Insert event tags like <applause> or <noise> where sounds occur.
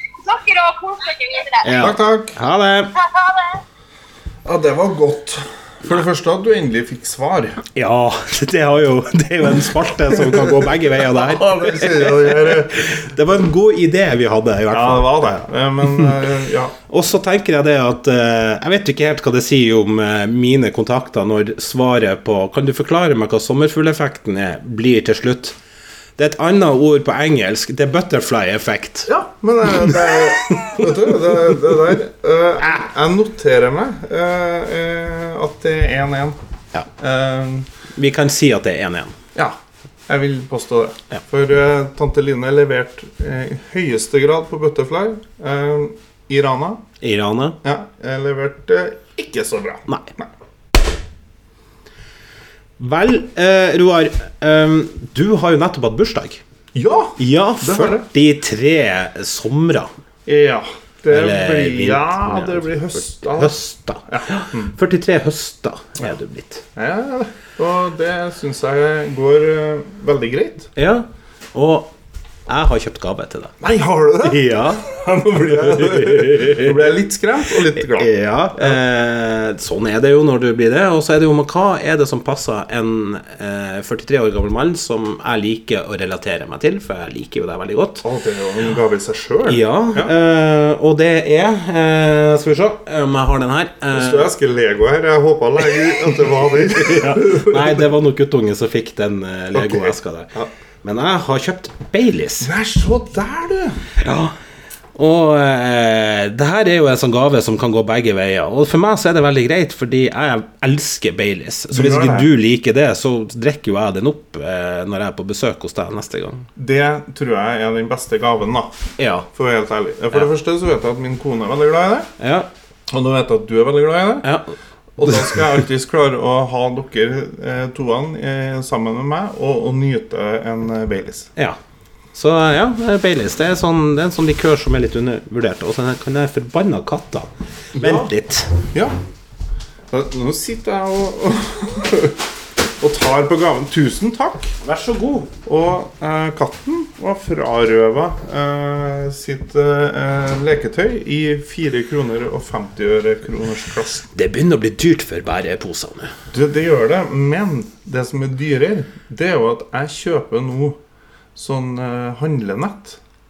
Snakker og kos dere videre. Ja. Takk, takk. Ha det. Ha, ha det. Ja, det var godt. For det første at du endelig fikk svar. Ja, det, har jo, det er jo en spalte som kan gå begge veier der. Ja, det sier jeg det gjør. Det var en god idé vi hadde, i hvert Ja, fall. det var det. Eh, Men eh, ja. Og så tenker jeg det at eh, Jeg vet ikke helt hva det sier om eh, mine kontakter når svaret på Kan du forklare meg hva sommerfugleffekten er, blir til slutt? Det er et annet ord på engelsk. Det er butterfly effect. ja men eh, det, vet du, det, det der eh, Jeg noterer meg eh, eh, at det er 1-1. Ja. Eh, Vi kan si at det er 1-1. ja. Jeg vil påstå det. Ja. For eh, tante Line leverte eh, i høyeste grad på Butterfly eh, i Rana. I Rana? Ja, jeg leverte eh, ikke så bra. Nei. Vel, eh, Roar. eh, du har jo nettopp hatt bursdag. Ja! Ja, Det har 43 somre. Ja, det Eller blir, vinter, ja, ja. det blir Mm. høst. da. Høster. 43 høster er du blitt. Ja, og det syns jeg går eh, veldig greit. Ja. Og jeg har kjøpt gave til deg. Nei, har du <laughs> det? Ja. Nå blir jeg, nå blir jeg litt skremt og litt glad. ja. Eh, sånn er det jo når du blir det. Og så er det jo men hva er det som passer en eh, 43 år gammel mann som jeg liker å relatere meg til, for jeg liker jo deg veldig godt. Å, det er jo en gave i seg sjøl. Ja, eh, og det er eh, Skal vi se om jeg har den her. Eh, Så jeg skal Lego her. Jeg håpa lenge at det var <laughs> det. nei, det var nok guttungen som fikk den eh, Lego-eska der. Ja. Men jeg har kjøpt Baileys. Nei, se der, du! Og eh, det her er jo en sånn gave som kan gå begge veier. Og for meg så er det veldig greit, fordi jeg elsker Baileys. Så Du hvis gjør det. ikke du liker det, så drikker jo jeg den opp eh, når jeg er på besøk hos deg neste gang. Det tror jeg er den beste gaven, da. Ja. For å være helt ærlig. For det første så vet jeg at min kone er veldig glad i det. Ja. Og nå vet jeg at du er veldig glad i det. ja. Og da skal jeg alltids klare å ha dere eh, toene eh, sammen med meg og, og nyte en eh, Baileys. ja. Så ja, eh, Baileys det er, sånn, det er en sånn likør som er litt undervurdert. Og så kan jeg forbanna katta. Vent litt. Ja. Da, nå sitter jeg og, og, <laughs> og tar på gaven. Tusen takk. Vær så god. Og eh, katten var frarøva eh, sitt eh, leketøy i 4 kroner og 50 øre kroners klassen. Det begynner å bli dyrt for bæreposer nå. Det, det gjør det, men det som er dyrere, det er jo at jeg kjøper nå sånn eh, handlenett